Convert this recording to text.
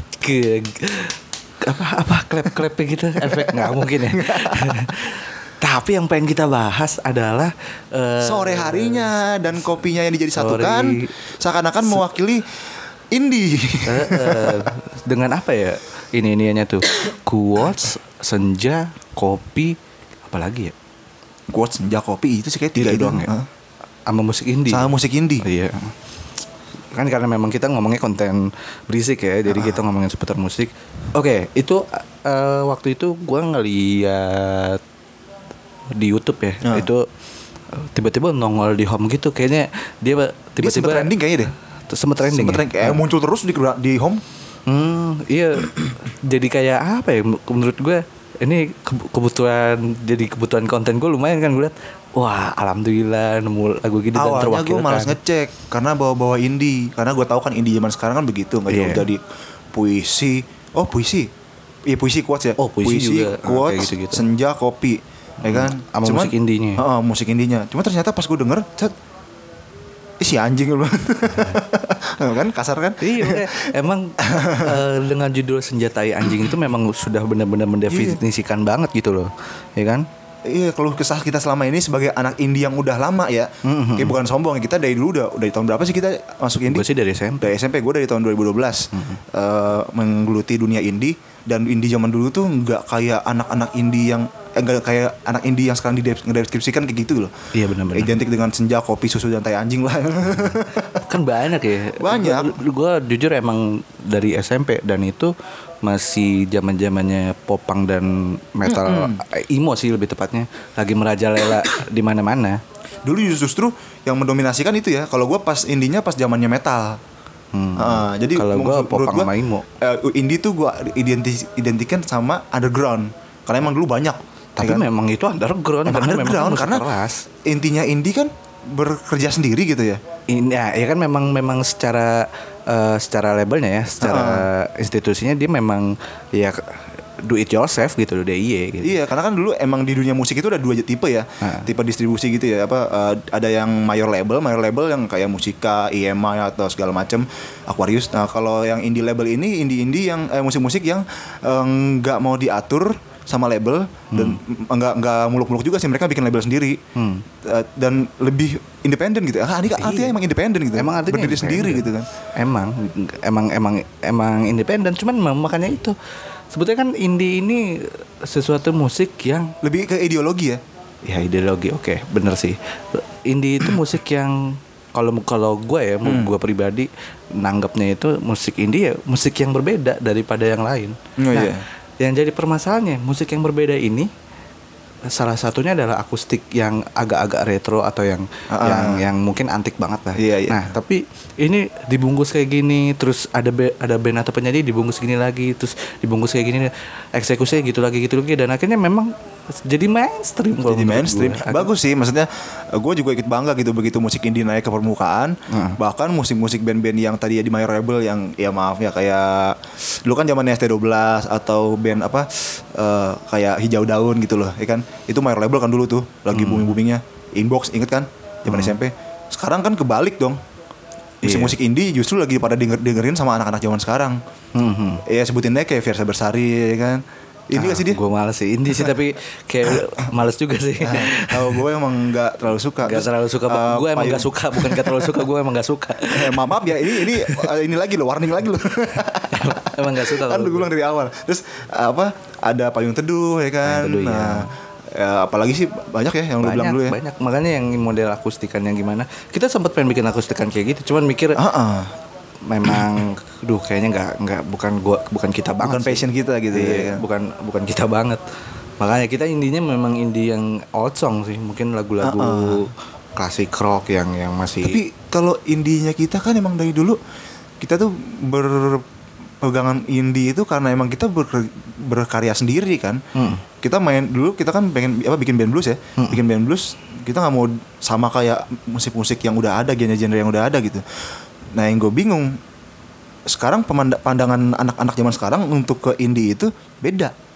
Ke apa apa klep klep gitu? Efek nggak mungkin ya. Tapi yang pengen kita bahas adalah eh, Sore harinya dan kopinya yang dijadi satukan seakan-akan mewakili indie. eh, eh, dengan apa ya ini iniannya tuh? Quotes senja kopi apalagi ya? Quotes senja kopi itu sih kayak tiga Itu itu doang ya? Sama musik indie. Sama musik indie. iya kan karena memang kita ngomongnya konten berisik ya jadi kita ngomongin seputar musik oke itu eh, waktu itu gua ngeliat di YouTube ya Ah. itu eh, tiba-tiba nongol di home gitu kayaknya dia tiba-tiba trending kayaknya deh. sempet trending Sempet ya? trending, kayak muncul terus di di home. Hmm, iya. jadi kayak apa ya? Menurut gue ini ke- kebutuhan jadi kebutuhan konten gue lumayan kan gue liat. Wah, alhamdulillah nemu lagu gini dan Awalnya gue terwakilkan. malas ngecek karena bawa-bawa indie karena gue tahu kan indie zaman sekarang kan begitu nggak jauh Iya. dari puisi oh puisi iya puisi quotes ya Oh, puisi juga. Ah, quotes kayak gitu-gitu. senja kopi ya kan sama musik indinya. Heeh, musik indinya cuma ternyata pas gue denger cet Ih, si anjing lu kan kasar kan Iya, emang eh, dengan judul senjatai anjing itu memang sudah benar-benar mendefinisikan banget gitu loh, ya kan? Iya, kalau kesah kita selama ini sebagai anak indie yang udah lama ya, kayak bukan sombong kita dari dulu udah, dari tahun berapa sih kita masuk indie? Gue sih dari SMP. dari SMP gue dari tahun 2012 eh, menggeluti dunia indie dan indie zaman dulu tuh nggak kayak anak-anak indie yang eh, nggak kayak anak indie yang sekarang dideskripsikan kayak gitu loh Iya, benar-benar. identik dengan senja kopi susu dan tai anjing lah kan banyak ya Banyak. gue jujur emang dari SMP dan itu masih zaman zamannya popang dan metal. Eh, emo sih lebih tepatnya. Lagi merajalela di mana mana dulu justru yang mendominasikan itu ya. Kalau gue pas indinya pas zamannya metal. Hmm. Heeh, jadi Kalau menurut popang sama emo. eh, indie tuh gue identi identikan sama underground. Karena emang dulu banyak tapi ya kan? memang itu underground Emang karena underground memang karena keras. intinya indie kan bekerja sendiri gitu ya? Ini ya, ya kan memang memang secara eh, secara labelnya ya secara institusinya dia memang ya do it yourself gitu DIY gitu Iya, karena kan dulu emang di dunia musik itu ada dua tipe ya, Ah. tipe distribusi gitu ya. Apa eh, ada yang mayor label, mayor label yang kayak Musika, EMI atau segala macam, Aquarius. Nah, kalau yang indie label ini indie-indie yang eh, musik-musik yang eh, nggak mau diatur sama label dan nggak nggak muluk-muluk juga sih mereka bikin label sendiri Hmm. Eh, dan lebih independen gitu. Ah, ini artinya emang independen gitu. Emang artinya berdiri sendiri gitu kan. Emang, emang, emang, emang independen. Cuman makanya itu. Sebetulnya kan indie ini sesuatu musik yang Lebih ke ideologi ya. ya ideologi. Oke, bener sih. Indie itu musik yang kalau kalau gue ya, Hmm. gue pribadi nanggapnya itu musik indie ya musik yang berbeda daripada yang lain. Oh, nah, iya. Yang jadi permasalahannya musik yang berbeda ini salah satunya adalah akustik yang agak-agak retro atau yang Ah, yang yang mungkin antik banget lah. Iya, iya. Nah, tapi ini dibungkus kayak gini, terus ada be- ada band atau penyanyi dibungkus gini lagi, terus dibungkus kayak gini, eksekusinya gitu lagi gitu lagi dan akhirnya memang jadi mainstream jadi mainstream. gue. bagus sih maksudnya gue juga ikut bangga gitu begitu musik indie naik ke permukaan. Bahkan musik-musik band-band yang tadi ya di major label yang ya maaf ya kayak dulu kan zaman ST12 atau band apa eh, kayak hijau daun gitu loh ya kan? Itu major label kan dulu tuh lagi booming boomingnya inbox inget kan? Zaman SMP sekarang kan kebalik dong musik-musik indie justru lagi pada denger dengerin sama anak-anak zaman sekarang Mhm. ya sebutin deh kayak Versa Bersari ya kan ini gak sih dia Gue males sih indie sih tapi kayak males juga sih. Oh, gue emang nggak terlalu suka. Gak terlalu suka. eh, gue emang payung- gak suka, bukan gak terlalu suka. Gue emang gak suka. Eh, maaf, maaf ya, ini ini eh, ini lagi loh, warning lagi loh. emang gak suka. kan kalau gue bilang dari awal. Terus apa? Ada payung teduh ya kan. Payung teduh, nah, ya, apalagi sih banyak ya yang lu bilang banyak, dulu ya. banyak. Makanya yang model akustikan yang gimana. Kita sempat pengen bikin akustikan kayak gitu. Cuman mikir Ah, ah. memang, duh kayaknya nggak nggak bukan gua bukan kita banget. Bukan sih. passion kita gitu Iya, ya. kan. bukan bukan kita banget. Makanya kita indinya memang indie yang old song sih. Mungkin lagu-lagu klasik rock yang yang masih Tapi kalau indinya kita kan emang dari dulu kita tuh berpegangan indie itu karena emang kita ber- berkarya sendiri kan. Hmm. Kita main dulu kita kan pengen apa bikin band blues ya. Bikin band blues kita nggak mau sama kayak musik-musik yang udah ada genre-genre yang udah ada gitu. Nah yang gue bingung sekarang pemanda- pandangan anak-anak zaman sekarang untuk ke indie itu beda.